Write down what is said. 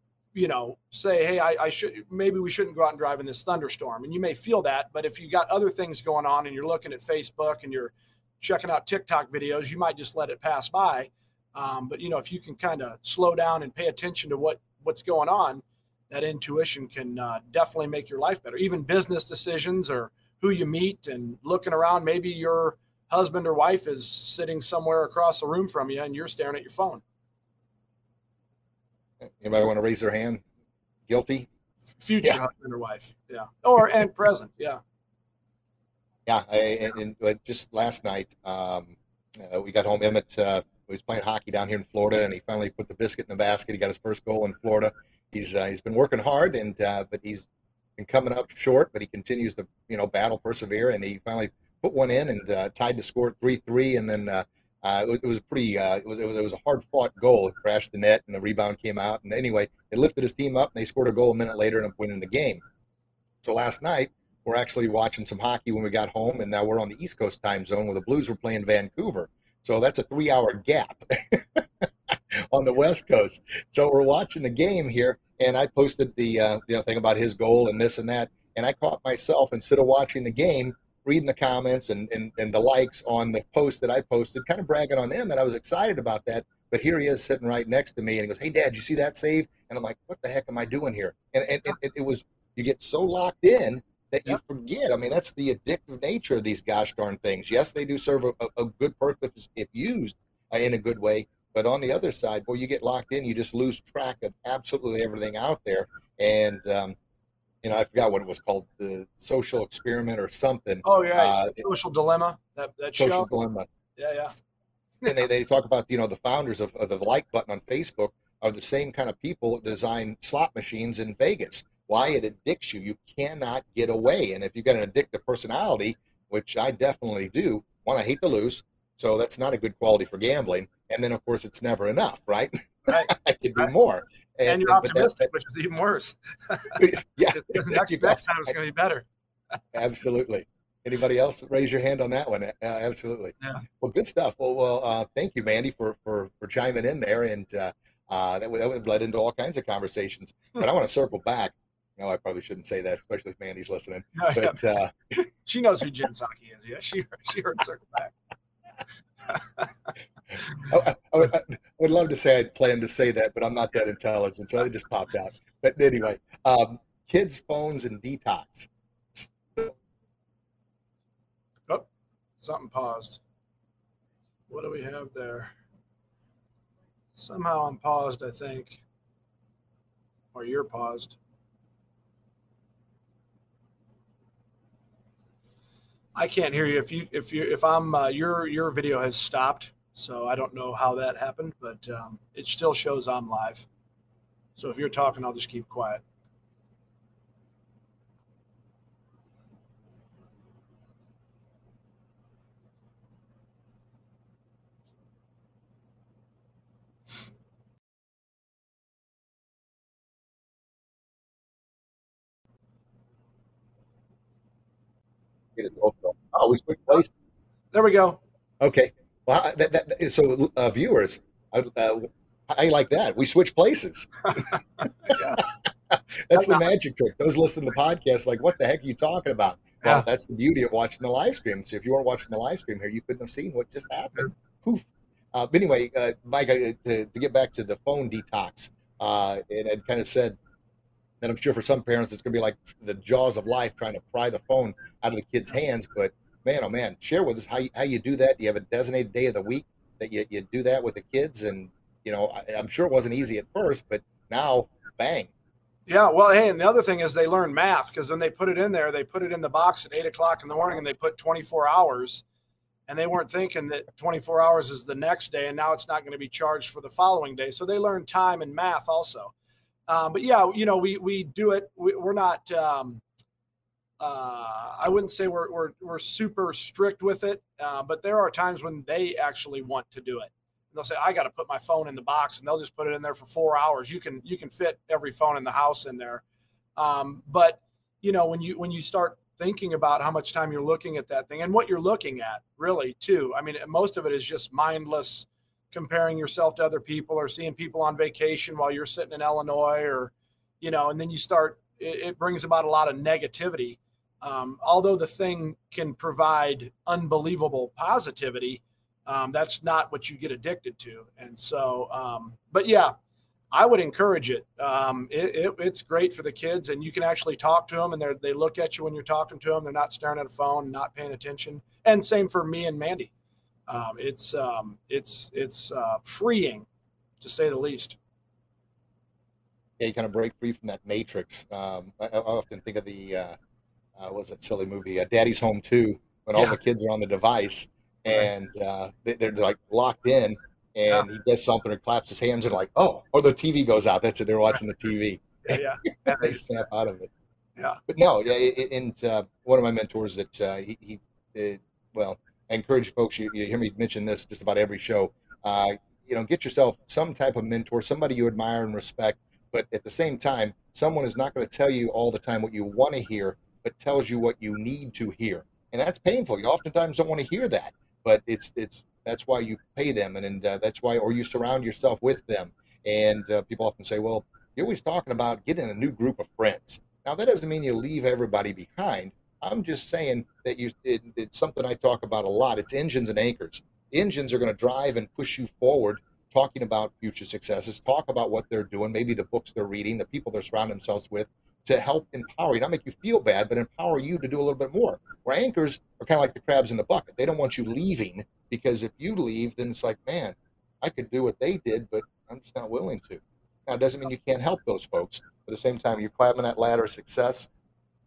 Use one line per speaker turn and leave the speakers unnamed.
you know say hey I, I, should maybe we shouldn't go out and drive in this thunderstorm. And you may feel that but if you got other things going on and you're looking at facebook and you're checking out tiktok videos you might just let it pass by um, but you know if you can kind of slow down and pay attention to what what's going on that intuition can uh, definitely make your life better even business decisions or who you meet and looking around maybe you're husband or wife is sitting somewhere across the room from you and you're staring at your phone.
Anybody want to raise their hand? Guilty?
Future yeah. husband or wife. Yeah. Or and present. Yeah.
Yeah. I, and, and, just last night, um, uh, we got home. Emmett uh, was playing hockey down here in Florida, and he finally put the biscuit in the basket. He got his first goal in Florida. He's uh, he's been working hard, and uh, but he's been coming up short. But he continues to you know battle, persevere, and he finally put one in and uh, tied the score three three, and then uh, uh, it, was, pretty uh, it was, it was a hard fought goal. It crashed the net, and the rebound came out. And anyway, it lifted his team up, and they scored a goal a minute later and winning the game. So last night we're actually watching some hockey when we got home, and now we're on the East Coast time zone where the Blues were playing Vancouver. So that's a three hour gap on the West Coast. So we're watching the game here, and I posted the uh, you know, thing about his goal and this and that, and I caught myself instead of watching the game reading the comments and, and, and the likes on the post that I posted, kind of bragging on them. And I was excited about that. But here he is sitting right next to me and he goes, Hey, Dad, you see that save? And I'm like, What the heck am I doing here? And, and, and it was, you get so locked in that you forget. I mean, that's the addictive nature of these gosh darn things. Yes, they do serve a, a good purpose if used uh, in a good way. But on the other side, boy, you get locked in, you just lose track of absolutely everything out there. And um, you know, I forgot what it was called, the social experiment or something.
Oh yeah, uh, social dilemma. That that
social
show?
dilemma.
Yeah, yeah.
and they, they talk about you know the founders of, of the like button on Facebook are the same kind of people that design slot machines in Vegas. Why it addicts you, you cannot get away. And if you've got an addictive personality, which I definitely do, one I hate to lose, so that's not a good quality for gambling. And then of course it's never enough, right? Right. I could do right. more.
And, and you're and, optimistic, which is even worse.
yeah.
the next, next time it's going to be better.
absolutely. Anybody else raise your hand on that one? Uh, absolutely. Yeah. Well, good stuff. Well, well, uh, thank you, Mandy, for for for chiming in there, and uh, uh, that that led into all kinds of conversations. But I want to circle back. No, I probably shouldn't say that, especially if Mandy's listening. No, but yeah.
uh, she knows who Jen Psaki is. Yeah, she she heard circle back.
I, oh, oh, would love to say I'd planned to say that, but I'm not that intelligent, so it just popped out. But anyway, um, kids, phones, and detox.
Oh, something paused. What do we have there? Somehow I'm paused, I think. Or you're paused. I can't hear you. If you if you if I'm uh, your your video has stopped, so I don't know how that happened, but um, it still shows I'm live. So if you're talking, I'll just keep quiet.
Get it Oh, we switched places.
There we go.
Okay. Well, that, that, so uh, viewers, uh, I like that. We switch places. that's the magic trick. Those listening to the podcast, like, what the heck are you talking about? Well, yeah. that's the beauty of watching the live stream. So if you weren't watching the live stream here, you couldn't have seen what just happened. Poof. Uh, but anyway, uh, Mike, uh, to, to, get back to the phone detox, uh, and I kind of said that I'm sure for some parents it's going to be like the jaws of life trying to pry the phone out of the kid's hands. But man, oh man, share with us how you, how you do that. Do you have a designated day of the week that you, you do that with the kids? And, you know, I, I'm sure it wasn't easy at first, but now, bang.
Yeah, well, hey, and the other thing is they learn math because when they put it in there, they put it in the box at eight o'clock in the morning and they put 24 hours and they weren't thinking that 24 hours is the next day and now it's not going to be charged for the following day. So they learn time and math also. Um, but yeah, you know, we we do it. We, are not. Um, uh, I wouldn't say we're, we're we're super strict with it, uh, but there are times when they actually want to do it. They'll say, "I got to put my phone in the box," and they'll just put it in there for four hours. You can you can fit every phone in the house in there, um, but you know when you when you start thinking about how much time you're looking at that thing and what you're looking at, really too. I mean, most of it is just mindless comparing yourself to other people or seeing people on vacation while you're sitting in Illinois or, you know, and then you start, it, it brings about a lot of negativity. Um, although the thing can provide unbelievable positivity, um, that's not what you get addicted to. And so, um, but yeah, I would encourage it. Um, it, it. It's great for the kids, and you can actually talk to them, and they look at you when you're talking to them. They're not staring at a phone, not paying attention. And same for me and Mandy um, it's um, it's it's uh, freeing to say the least.
Yeah, you kind of break free from that matrix. Um, I, I, often think of the uh, uh, was that silly movie uh, Daddy's Home Too, when yeah. all the kids are on the device and uh, they, are like locked in, and yeah. he does something or claps his hands and like, oh, or the TV goes out. That's it. They're watching the TV.
Yeah, yeah.
they snap out of it.
Yeah,
but no, yeah. And uh, one of my mentors that uh, he, he well, I encourage folks, you, you hear me mention this just about every show. Uh, you know, get yourself some type of mentor, somebody you admire and respect, but at the same time, someone is not going to tell you all the time what you want to hear, but tells you what you need to hear. And that's painful. You oftentimes don't want to hear that, but it's it's that's why you pay them, and, and uh, that's why, or you surround yourself with them. And uh, people often say, well, you're always talking about getting a new group of friends. Now, that doesn't mean you leave everybody behind, I'm just saying that you it, it's something I talk about a lot. It's engines and anchors. Engines are going to drive and push you forward, talking about future successes, talk about what they're doing, maybe the books they're reading, the people they're surrounding themselves with, to help empower you, not make you feel bad, but empower you to do a little bit more. Where anchors are kind of like the crabs in the bucket. They don't want you leaving because if you leave, then it's like, man, I could do what they did, but I'm just not willing to. Now, it doesn't mean you can't help those folks. But at the same time, you're climbing that ladder of success